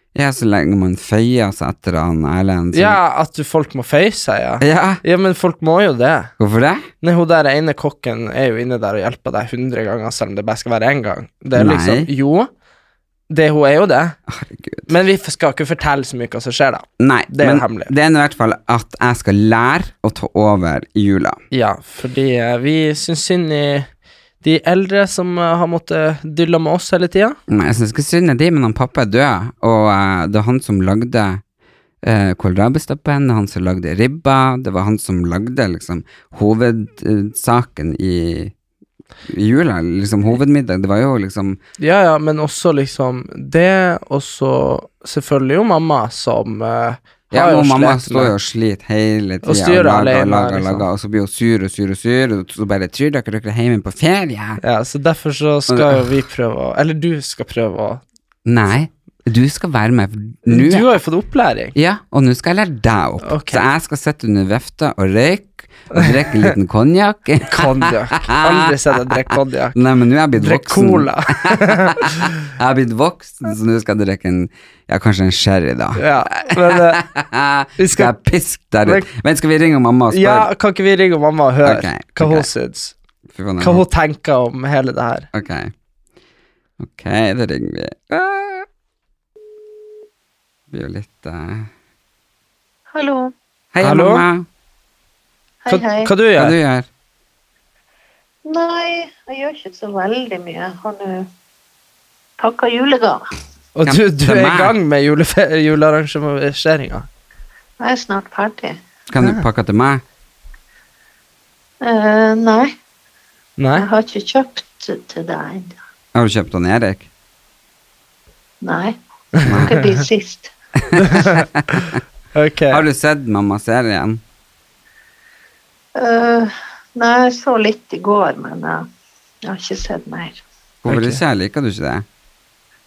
Ja, så lenge man feier seg etter han Erlend. så- Ja, at du- folk må feie seg, ja. ja. Ja, men folk må jo det. Hvorfor det? Nei, hun der ene kokken er jo inne der og hjelper deg 100 ganger, selv om det bare skal være én gang. Det er Nei. liksom, jo, det, hun er jo det. Herregud. Men vi skal ikke fortelle så mye hva som skjer, da. Nei, Det er men hemmelig. det er nå i hvert fall at jeg skal lære å ta over i jula. Ja, fordi eh, vi syns synd i de eldre som eh, har måttet dylle med oss hele tida. Nei, altså, Jeg syns ikke synd på de, men han pappa er død, og eh, det er han som lagde uh, kålrabistappen, det er han som lagde ribba, det var han som lagde liksom hovedsaken i, i jula, liksom hovedmiddag. Det var jo liksom Ja, ja, men også liksom det, og så selvfølgelig jo mamma, som eh, Ja, har men jo mamma slet står med- jo og sliter hele tida. Og styrer alene, Og lager, og liksom. lager, og så blir hun sur og sur og sur, og så bare 'Tror dere dere er hjemme på ferie?' Ja, så derfor så skal jo vi prøve å Eller du skal prøve å Nei, du skal være med. for Nå Du har jo fått opplæring. Ja, og nå skal jeg lære deg opp. Ok. Så jeg skal sitte under vefta og røyke og drikke en liten konjakk. Konjakk. Aldri sett deg drikke konjakk. Nei, men nå er jeg blitt Drikk voksen. cola. Jeg er blitt voksen, så nå skal jeg drikke en Ja, kanskje en sherry, da. Ja, men eh, skal... vi skal- jeg piske der ut? Men skal vi ringe mamma og spørre? ja, kan ikke vi ringe mamma og høre Ok, hva ok. hun syns? Fy faen, Hva hun tenker om hele det her? Ok. Ok, da ringer vi. Ah. Det blir jo litt eh, Hallo. Hei, Hallo? mamma. Hei, Hva, hei. hva du Hva gjør du gjør Nei, jeg gjør ikke så veldig mye. Jeg har nå pakka julegaver. Og du? Du Til er i meg. gang med julefe- julearrangeringa. Jeg er snart ferdig. Kan du pakke til meg? Eh, nei, Nei? jeg har ikke kjøpt til deg ennå. Har du kjøpt han Erik? Nei. Dere blir sist. Ok. Har du sett mamma-serien? Eh, nei, jeg så litt i går, men eh, jeg har ikke sett mer. Hvorfor Ok. ikke? Liker du ikke det?